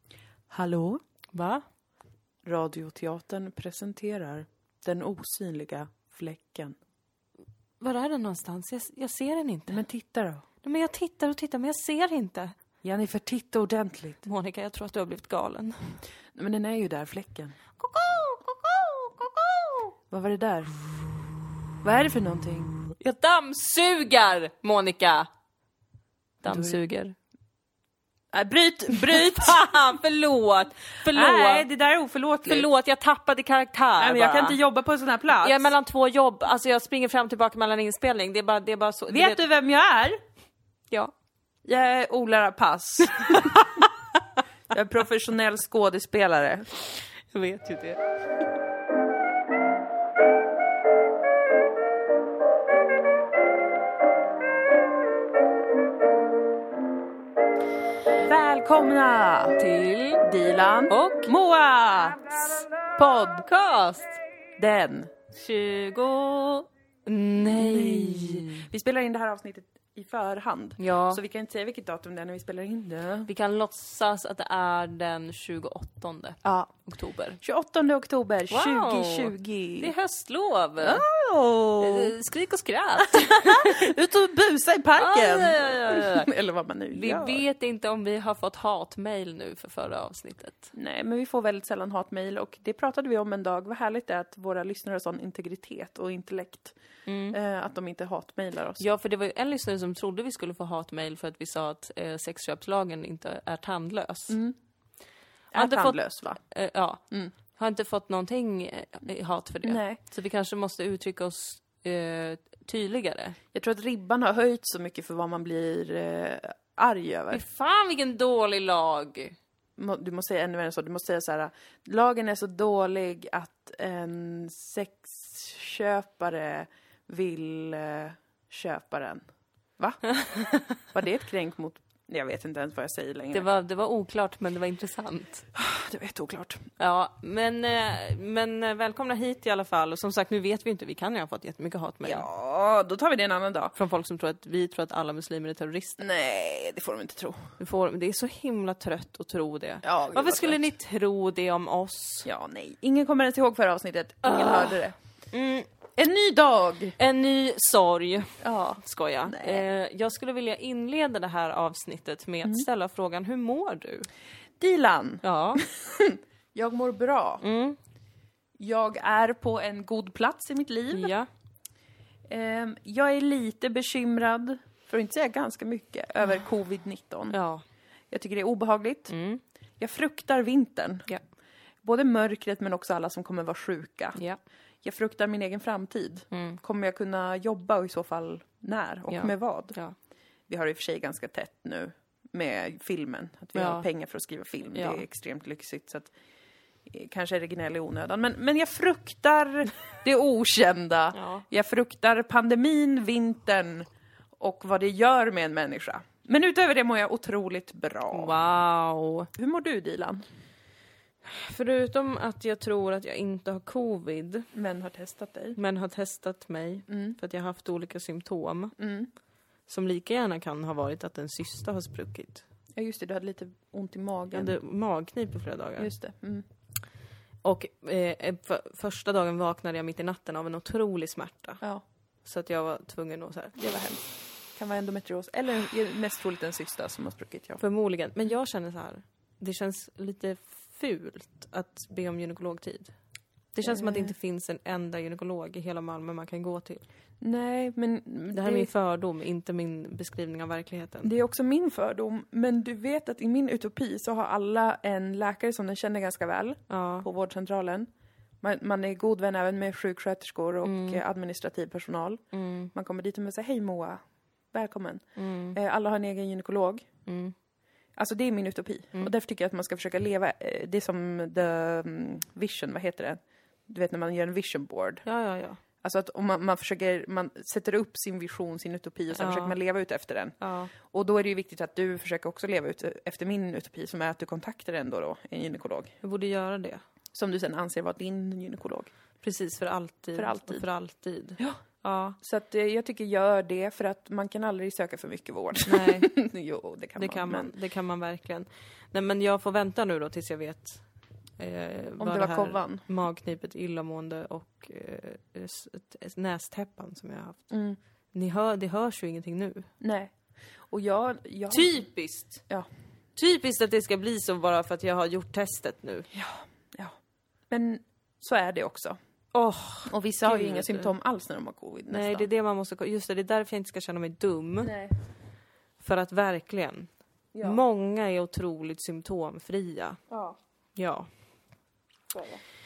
Hallå? Va? Radioteatern presenterar Den osynliga fläcken. Var är den någonstans? Jag, jag ser den inte. Men titta då. Nej, Men jag tittar och tittar, men jag ser inte. Jennifer, titta ordentligt. Monica, jag tror att du har blivit galen. Nej, Men den är ju där, fläcken. Koko, koko, koko. Vad var det där? Vad är det för någonting? Jag dammsugar, Monica! Dammsuger. Äh, bryt! Bryt! Fan, förlåt! Förlåt! Nej, det där är oförlåtligt. Förlåt, jag tappade karaktär Nej, men jag bara. kan inte jobba på en sån här plats. Jag är mellan två jobb, alltså jag springer fram och tillbaka mellan inspelning. Det är bara, det är bara så. Vet du vem jag är? Ja. Jag är Ola Rapace. jag är professionell skådespelare. Jag vet ju det. Välkomna Till Dilan Och? Moats podd. podcast Den. 20... Nej. Vi spelar in det här avsnittet i förhand. Ja. Så vi kan inte säga vilket datum det är när vi spelar in det. Vi kan låtsas att det är den 28 Ja. oktober. 28 oktober Wow. 2020. Det är höstlov! Oh. Eh, Skrik och skratt! Ut och busa i Ja, parken! ja, ja, ja, ja. Eller vad man nu Vi gör. vet inte om vi har fått hatmejl nu för förra avsnittet. Nej, men vi får väldigt sällan hatmejl och det pratade vi om en dag. Vad härligt det är att våra lyssnare har sån integritet och intellekt. Eh, att de inte hatmejlar oss. Ja, för det var ju en lyssnare som trodde vi skulle få hatmejl för att vi sa att eh, sexköpslagen inte är tandlös. är inte fått- tandlös va? Eh, ja. Har inte fått någonting eh, i hat för det. Nej. Så vi kanske måste uttrycka oss eh, tydligare. Jag tror att ribban har höjts så mycket för vad man blir eh, arg Fy över. fan vilken dålig lag! Må- Du måste säga ännu mer än så. Du måste säga så här. Lagen är så dålig att en sexköpare vill eh, köpa den. Va? Var det ett kränk mot... Jag vet inte ens vad jag säger längre. Det var, det var oklart men det var intressant. det var jätteoklart. Ja, men, eh, men eh, välkomna hit i alla fall. Och som sagt, nu vet vi inte, vi kan ju ha fått jättemycket hatmejl. Ja, då tar vi det en annan dag. Från folk som tror att vi tror att alla muslimer är terrorister. Nej, det får de inte tro. Vi får, det är så himla trött att tro det. Ja, gud, Varför vad skulle trött. ni tro det om oss? Ja, nej. Ingen kommer ens ihåg förra avsnittet. Ingen hörde det. Mm. En ny dag! En ny sorg. Ja. Skoja. Nej. Eh, jag skulle vilja inleda det här avsnittet med att ställa frågan, hur mår du? Dilan, Ja, jag mår bra. Jag är på en god plats i mitt liv. ja. Ehm, jag är lite bekymrad, för att inte säga ganska mycket, över covid-19. Ah. ja. Mm. Jag tycker det är obehagligt. Jag fruktar vintern. Ja. Både mörkret men också alla som kommer vara sjuka. ja. Mm. Jag fruktar min egen framtid. Kommer jag kunna jobba och i så fall när och Ja. med vad? ja. Vi har det i och för sig ganska tätt nu med filmen. Att vi Ja. har pengar för att skriva film. Ja. Det är extremt lyxigt. Så att, eh, kanske är det gnäll i onödan. Men, men jag fruktar det okända. Ja. Jag fruktar pandemin, vintern och vad det gör med en människa. Men utöver det mår jag otroligt bra. Wow. Hur mår du Dilan? Förutom att jag tror att jag inte har covid, Vem har testat dig? men har testat mig Mm, för att jag har haft olika symptom. Som lika gärna kan ha varit att en cysta har spruckit. Ja just det, du hade lite ont i Jag magen. hade magknip i flera dagar. Just det. Mm. Och eh, för, första dagen vaknade jag mitt i natten av en otrolig smärta. Ja, Så att jag var tvungen att så här, det var hemskt. Kan vara endometrios. Eller mest troligt en cysta som har spruckit. Ja. förmodligen. Men jag känner så här, det känns lite fult att be om gynekologtid. Det känns som att det inte finns en enda gynekolog i hela Malmö man kan gå till. Nej, men Det här är min fördom, inte min beskrivning av verkligheten. Det är också min fördom, men du vet att i min utopi så har alla en läkare som de känner ganska väl Ja. på vårdcentralen. Man, man är god vän även med sjuksköterskor och Mm. eh, administrativ personal. Man kommer dit och man säger hej Moa, välkommen. Mm. Eh, Alla har en egen gynekolog. Alltså det är min utopi Mm. och därför tycker jag att man ska försöka leva, eh, det är som the mm, vision, vad heter det? Du vet när man gör en vision board. Ja, ja, ja. Alltså att om man, man försöker, man sätter upp sin vision, sin utopi och sen Ja. försöker man leva ut efter den. ja. Och då är det ju viktigt att du försöker också leva ut efter min utopi som är att du kontaktar ändå då en gynekolog. Jag borde göra det. Som du sen anser vara din gynekolog. Precis, för alltid. För alltid. och För alltid. Ja. Ja, Så att eh, jag tycker gör det för att man kan aldrig söka för mycket vård. nej, jo, det kan det man. kan men man. Det kan man verkligen. Nej, men jag får vänta nu då tills jag vet eh, Om det var kovan. magknipet, illamående och eh, s- ett- nästäppan som jag har haft. Mm. Ni hör, det hörs ju ingenting nu. Nej. Och jag... jag Typ! Typiskt! Ja. Typiskt att det ska bli så bara för att jag har gjort testet nu. Men så är det också. Åh, Och vissa har ju Gud. inga symptom alls när de har covid nästan. nej det är det man måste... Just det, det är därför jag inte ska känna mig dum. Nej. För att verkligen, Ja. många är otroligt symptomfria. ja, Ja. så är det.